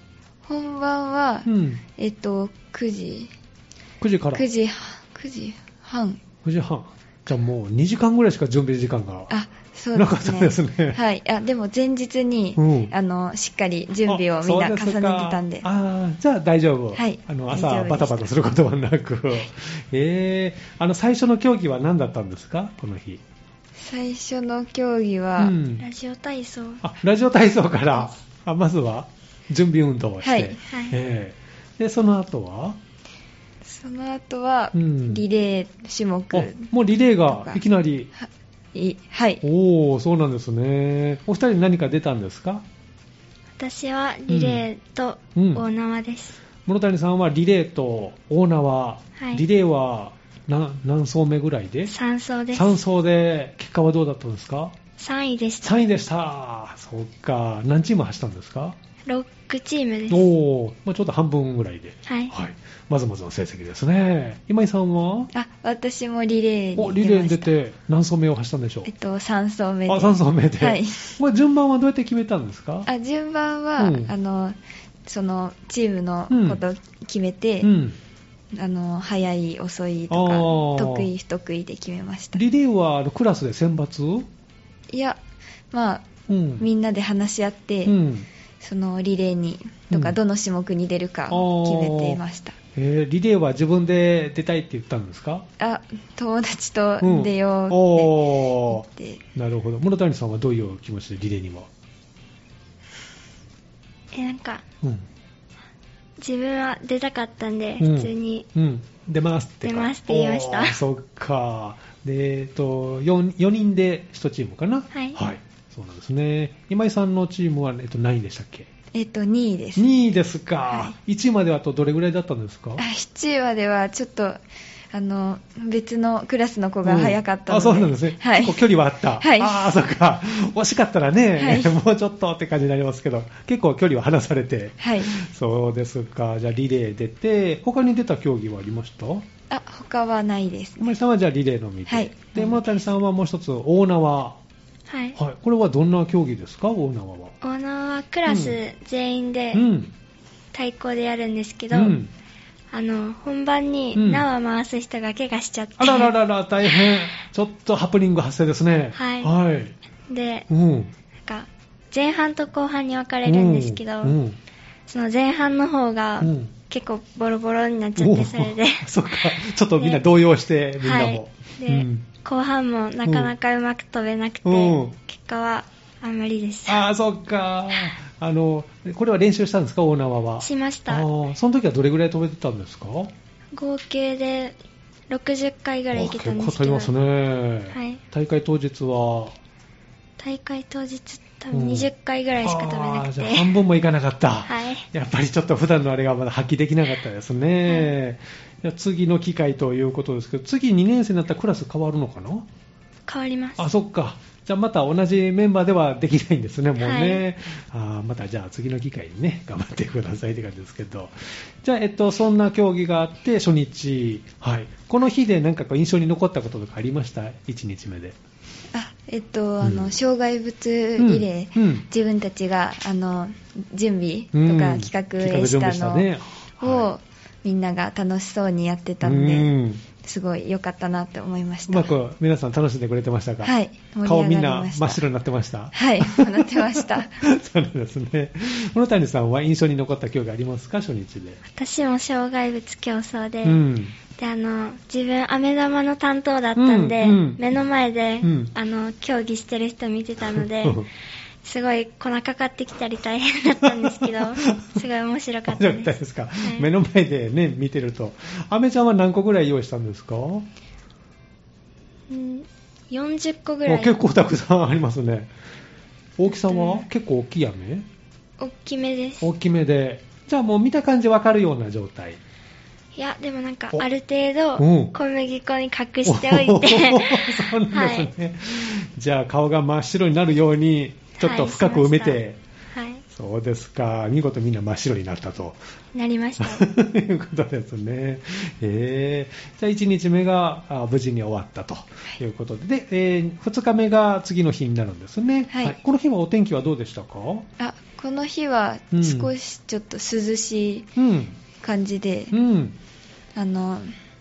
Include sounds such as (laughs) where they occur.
本番は、うん。えっと9時9時から。 9時9時半9時半。じゃあもう2時間ぐらいしか準備時間が。あそうでなかっすたねですねはいあでも前日に、うんあのしっかり準備をみんな重ねてたんであそうすかあーじゃあ大丈夫。はいあの、大丈夫朝でしたバタバタすることはな (laughs) く。えー、あの、最初の競技は何だったんですかこの日。最初の競技うは、ん。ラジオ体操あラジオ体操から、あまずは準備運動をして、はいはいええでその後は、その後は、うんリレー種目あもうリレーがいきなり、いはいおお、そうなんですね。お二人何か出たんですか私はリレーとうん大縄です、室谷さんはリレーとオーナーは、はいリレーは何何走目ぐらいで三走です3走で結果はどうだったんですか3位でした3位でしたそっか何チーム走ったんですか6チームですおお、まあ、ちょっと半分ぐらいで、はいまずまずの成績ですね今井さんはあ私もリレーに出まおしたリレーに出て何走目を走ったんでしょうえっと3走目であ3走目で、 (laughs) はいこれ順番はどうやって決めたんですかあ順番は、うんあのそのチームのことを決めて、うん、あの早い遅いあとかー得意不得意で決めましたリレーはあのクラスで選抜、いやまあうん、みんなで話し合って、うんそのリレーにとか、うんどの種目に出るかあー決めていましたえーリレーは自分で出たいって言ったんですかあ友達と出ようっておー言って、なるほど室谷さんはどういう気持ちでリレーには、えなんかうん自分は出たかったんで、うん普通にうん、出ますってか出ますって言いましたおーそっかで、えっと 4, 4人で1チームかなはいそうなんですね今井さんのチームは、えっと、何位でしたっけえっと2位です2位ですか、は1位まではあとどれぐらいだったんですかあ7位まではちょっとあの別のクラスの子が早かったので、うんあそうなんですね、はい、結構距離はあった、はいああそっか惜しかったらね、は (laughs) いもうちょっとって感じになりますけど結構距離は離されてはい、そうですかじゃあリレー出て他に出た競技はありましたあ他はないです今井さんはじゃあリレーのみで、はいで室谷さんはもう一つ大縄、ははいい、これはどんな競技ですか大縄は大縄はクラス全員でうん対抗でやるんですけうど、ん、あの本番にうん縄回す人が怪我しちゃって、あらららら大変ちょっとハプニング発生ですねはいはいでうん、なんか前半と後半に分かれるんですけど、うんその前半の方がうん結構ボロボロになっちゃって、それでおー (laughs) そうかちょっとみんな動揺して、みんなも、はいで、うん後半もなかなかうまく飛べなくて、うん結果はあんまりでしたああそっ (laughs) かあのこれは練習したんですか大縄はしましたあーその時はどれぐらい飛べてたんですか合計で60回ぐらいいけたんであ結構飛すけびどますね、はい大会当日は大会当日多う分ん20回ぐらいしか飛べなあーくじて、ゃあ半分もいかなかった、はいやっぱりちょっと普段のあれがまだ発揮できなかったですね、じゃあ次の機会ということですけど次2年生になったらクラス変わるのかな変わりますあそっか、じゃあまた同じメンバーではできないんですね、もうね、あーまたじゃあ次の機会にね、 (laughs) 頑張ってくださいって感じですけど、じゃあ、えっと、そんな競技があって、初日、はい、この日でなんかこう印象に残ったこととかありました、1日目で。あえっと、んあの障害物リレうー、んうん自分たちがあの準備うんとか企画企画準備ししたたのねを、はみんなが楽しそうにやってたうんで、んすごい良かったなって思いましうた。まく皆さん楽しんでくれてましたか、はい顔み盛りん上ながりました真っ白になってました、 (laughs) はい、なってました。そうなんですね、室谷さんは印象に残った競技ありますか、初日で。私も障害物競争で、うんであの自分、飴玉の担当だったんで、うんうん目の前で、うんあの競技してる人見てた (laughs) ので、うんすごい粉かかってきたり大変だったんですけ (laughs) ど、すごい面白かった面白かでったす。ですか、はい目の前でね、見てると。アメちゃんは何個ぐらい用意したんですかうん40個ぐらおい結構たくさんありますね。大きさうはん結構大きい飴大きめです。大きめで。じゃあもう見た感じわかるような状態。いや、でもなんかおある程度うん小麦粉に隠しておいて、おー (laughs) そうなんですね。じゃあ顔が真っ白になるように、ちょっと深く埋めて。はいしまはい、そうですか。見事みんな真っ白になったと。なりました。ということですね。えー、じゃあ1日目があ無事に終わったということで、で、え2日目が次の日になるんですね。はいこの日はお天気はどうでしたかあこの日はうん少しちょっと涼しいうん。感じで、うん。あの